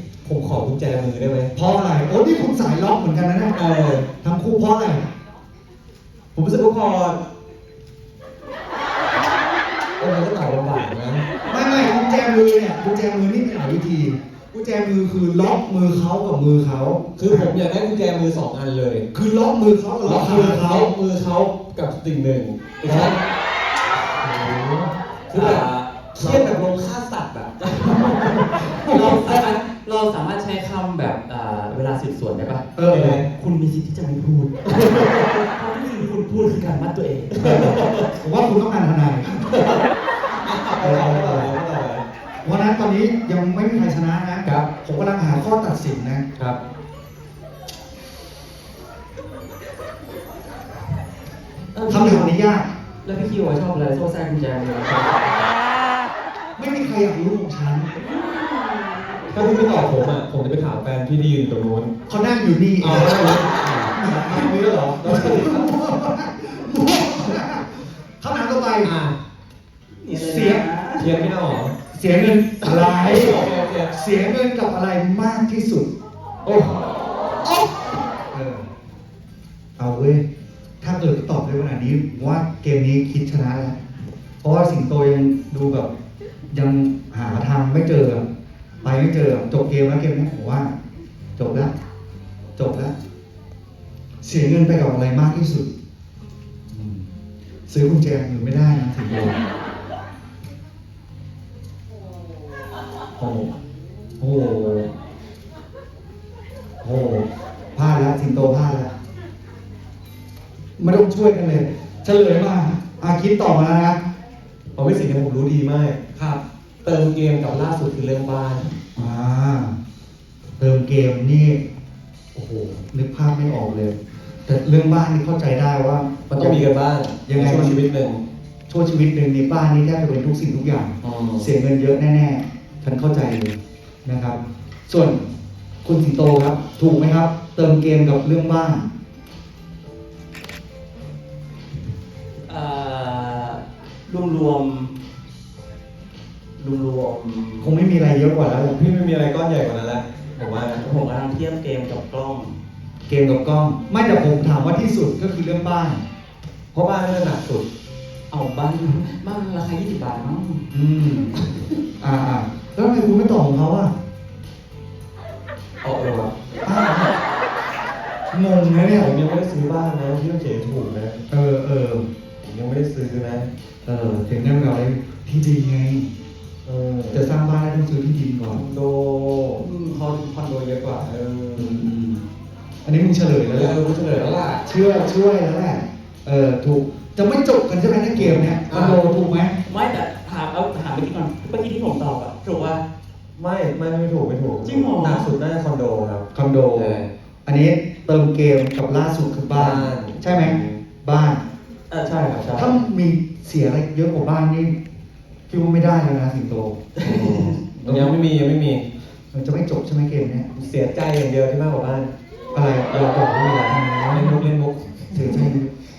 ผมขอกุญแจมือได้ไหมเพราะอะไรโอ้นี่คุณสายล็อกเหมือนกันนะเนี่ยเออทั้งคู่เพราะอะไรผมรู้สึกว่าพอเออมันก็ตอบลำบากนะไม่ไม่กุญแจมือเนี่ยกุญแจมือนี่มีหลายวิธีกุญแจมือคือล็อกมือเขากับมือเขาคือผมอยากได้กุญแจมือสองอันเลย คือล็อกมือเขากับล็ล็ออกกมืมืออเขาเขามือเขากับสิ่งหนึ่งอีกครั้ง คือแบบเครียดแบบลงฆ่าสัตว์อะเราสามารถเราสามารถใช้คำแบบอ่าเวลาสืบสวนได้ปะเออ คุณมีสิทธิ์ที่จะไม่พูดเพราะที่สิ่งที่คุณพูดคือการมัดตัวเอง ผมว่าคุณต้องการทนายเอาเอาเอาเอาเอาเพราะฉะนั้นตอนนี้ยังไม่มีใครชนะนะครับ ผมกำลังหาข้อตัดสินนะ ครับคำถามนี้ยาก แล้วพี่คิวอะชอบอะไรโซ่แทรกกุญแจมือไม่มีใครอยากรู้ของฉัน ถ้าพี่ไม่ตอบผมอะ ผมจะไปถามแฟนพี่ที่ยืนตรงนู้นเขานั่งอยู่นี่เอาไม่รู้ทำนี้แล้วเหรอแล้วใช่คำถามต่อไป อ่าเสียเทียนไม่เอาเหรอเสียเงินอะไร โอเคโอเคเสียเงินกับอะไรมากที่สุด โอ้โอ๊ะเออเอาเว้ย ถ้าเกิดตอบได้ขนาดนี้ผมว่าเกมนี้คิดชนะแล้วเพราะว่าสิงโตยังดูแบบ ยังหาทางไม่เจอ ไปไม่เจอจบเกมแล้วเกมนี้ผมว่า จบแล้ว จบแล้ว เสียเงินไปกับอะไรมากที่สุด ซื้อกุญแจมือไม่ได้นะสิงโตโอ้โหโอ้โหโอ้โหพลาดแล้วสิงโตพลาดแล้ว ไม่ต้องช่วยกันเลยเฉลยมาอาคิดต่อมานะผมไม่สิ่งที่ผมรู้ดีมาก ครับ เติมเกมกับล่าสุดคือเรื่องบ้าน อ่าเติมเกมนี่โอ้โหนึกภาพไม่ออกเลย แต่เรื่องบ้านนี่เข้าใจได้ว่า มันต้องมีกันบ้างยังไง ในช่วงชีวิตหนึ่ง ช่วงชีวิตหนึ่งในบ้านนี่แทบจะเป็นทุกสิ่งทุกอย่างอืมเสียเงินเยอะแน่ๆฉันเข้าใจเลยนะครับ ส่วนคุณสิงโตครับ ถูกไหมครับ เติมเกมกับเรื่องบ้าน รวมรวมรวมรวมคงไม่มีอะไรเยอะกว่าแล้วพี่ไม่มีอะไรก้อนใหญ่กว่านั้นแล้วผมว่านะผมกำลังเทียบเกมกับกล้อง เกมกับกล้อง ไม่แต่ผมถามว่าที่สุดก็คือเรื่องบ้าน เพราะบ้านนี่หนักสุด เอาบ้านบ้านราคา20บาทมั้งอืม อ่าอ่าแล้วทำไมคุณไม่ตอบของเขาอะเอาเออวะอ้าวงงนะเนี่ยผมยังไม่ได้ซื้อบ้านนะพี่ต้องเขียนถูกนะ เออเออผม ยังไม่ได้ซื้อนะเออถึงเรื่องอะไรที่ดินไง เออจะสร้างบ้านได้ต้องซื้อที่ดินคก่ออน นโดคอนคอนโดเยอะกว่าเอออืมอืมอันนี้มึงเฉลยเอแล้วแหละอรู้เฉลยแล้วล่ะ เชื่อช่วยแล้วแหละเออถูกจะไม่จบกันใช่ไหมในเกมเนี้ยคอนโดถูกไหมไม่แต่ถามเอาถามเมื่อกี้ก่อนเมื่อกี้ที่ผมตอบอะถูกว่า ไม่ไม่ไม่ถูกไม่ถูกจริงเหรอ หนักสุดน่าจะคอนโดครับ คอนโดเอออันนี้เติมเกมกับล่าสุดคือบ้าน บ้าน ใช่ไหมบ้าน เออใช่ครับใช่ถ้ามีเสียอะไรเยอะกว่าบ้านนี่คิดว่าไม่ได้แล้วนะสิงโตยังไม่มียังไม่มี มันจะไม่จบใช่ไหมเกมเนี้ยเสียใจอย่างเดียวที่มากกว่าบ้านอะไรเราบอกไม่มีอะไรเล่นมุกเล่นมุกเสียใจ